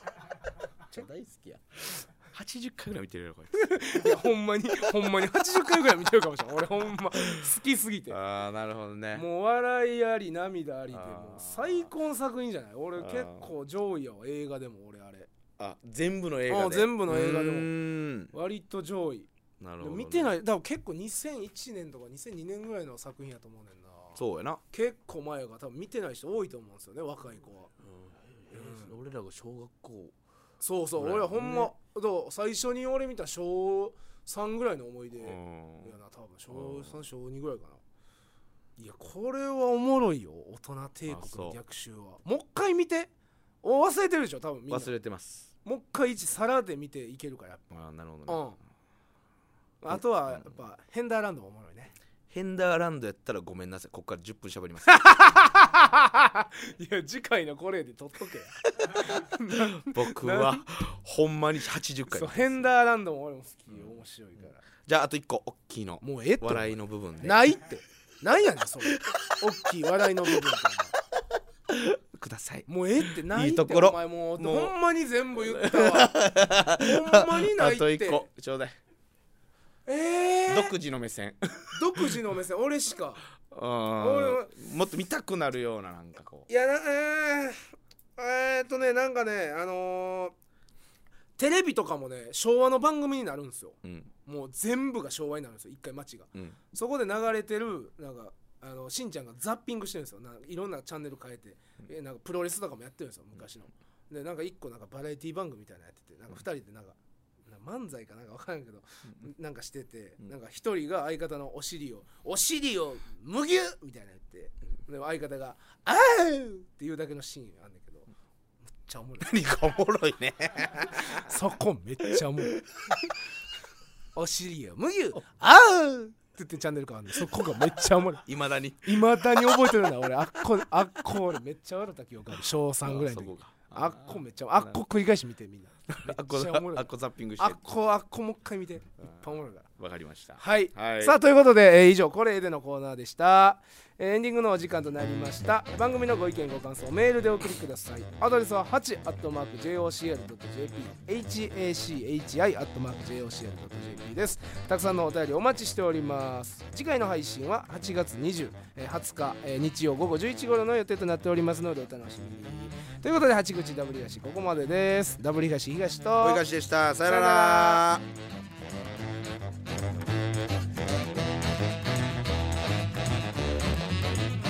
ちゃ大好きや80回ぐらい見てるよこいいやほんまにほんまに80回ぐらい見てるかもしれない俺ほんま好きすぎてつああなるほどねもう笑いあり涙ありであーもう最高の作品じゃない俺あー結構上位やわ映画でも俺あれあ全部の映画あで全部の映画でもうーん割と上位なるでほど、も見てないいだから結構2001年とか2002年ぐらいの作品やと思うねんなそうやな、結構前が多分見てない人多いと思うんですよね若い子は俺らが小学校そうそうぐらい俺はほんまだから最初に俺見た小3ぐらいの思い出うやんな多分う小ん3小2ぐらいかないやこれはおもろいよ大人帝あ国そうの逆襲はもう一回見てお忘れてるでしょ多分みんな忘れてますもう一回一皿で見ていけるからやっあーなるほどぱね、うんあとはやっぱヘンダーランドもおもろいねヘンダーランドやったらごめんなさいこっから10分しゃべります いや次回のこれで撮っとけ僕はほんまに80回そうヘンダーランドも俺も好き面白いから、じゃああと1個大きいのもうええって笑いの部分でないってなんやねんそれおっきい笑いの部分ってくださいもうええってないっていいところお前もうもうほんまに全部言った わほんまにないあっと1て個ちょうだいええ独自の目 線独自の目線俺しかうんもっと見たくなるようななんかこういやなえー、えー、っとねなんかねあのーテレビとかもね昭和の番組になるんですようんもう全部が昭和になるんですよ一回街がうんそこで流れてるなんかあのしんちゃんがザッピングしてるんですよなんかいろんなチャンネル変えて、えなんかプロレスとかもやってるんですよ昔の、でなんか一個なんかバラエティ番組みたいなのやっててなんか二人でなんか、なんか漫才かなんか分からんけど、なんかしてて、なんか一人が相方のお尻を「お尻をむぎゅ!」みたいなの言ってで相方が「あー!」っていうだけのシーンあんだけどめっちゃおもろい何かおもろいねそこめっちゃおもろい お尻をむぎゅあー!」って言ってチャンネル変わるんでそこがめっちゃおもろいいまだにいまだに覚えてるな俺あっこあっこ俺めっちゃ笑った記憶ある小3ぐらいのあそこ時かあっこめっちゃあっこ繰り返し見てみんなあっこめっちゃおもろいあっこザッピングしてあっこあっこもう一回見ていっぱいおもろいからわかりましたはい、はいさあということで、えー以上「これで」のコーナーでした、えーエンディングのお時間となりました番組のご意見ご感想メールでお送りくださいアドレスは 8-jocr.jphachi-jocr.jp ですたくさんのお便りお待ちしております次回の配信は8月20、えー20日、えー日曜午後11時頃の予定となっておりますのでお楽しみにということで八口ダブル東ここまでですダブル東東とおいかしでしたさよなさよなら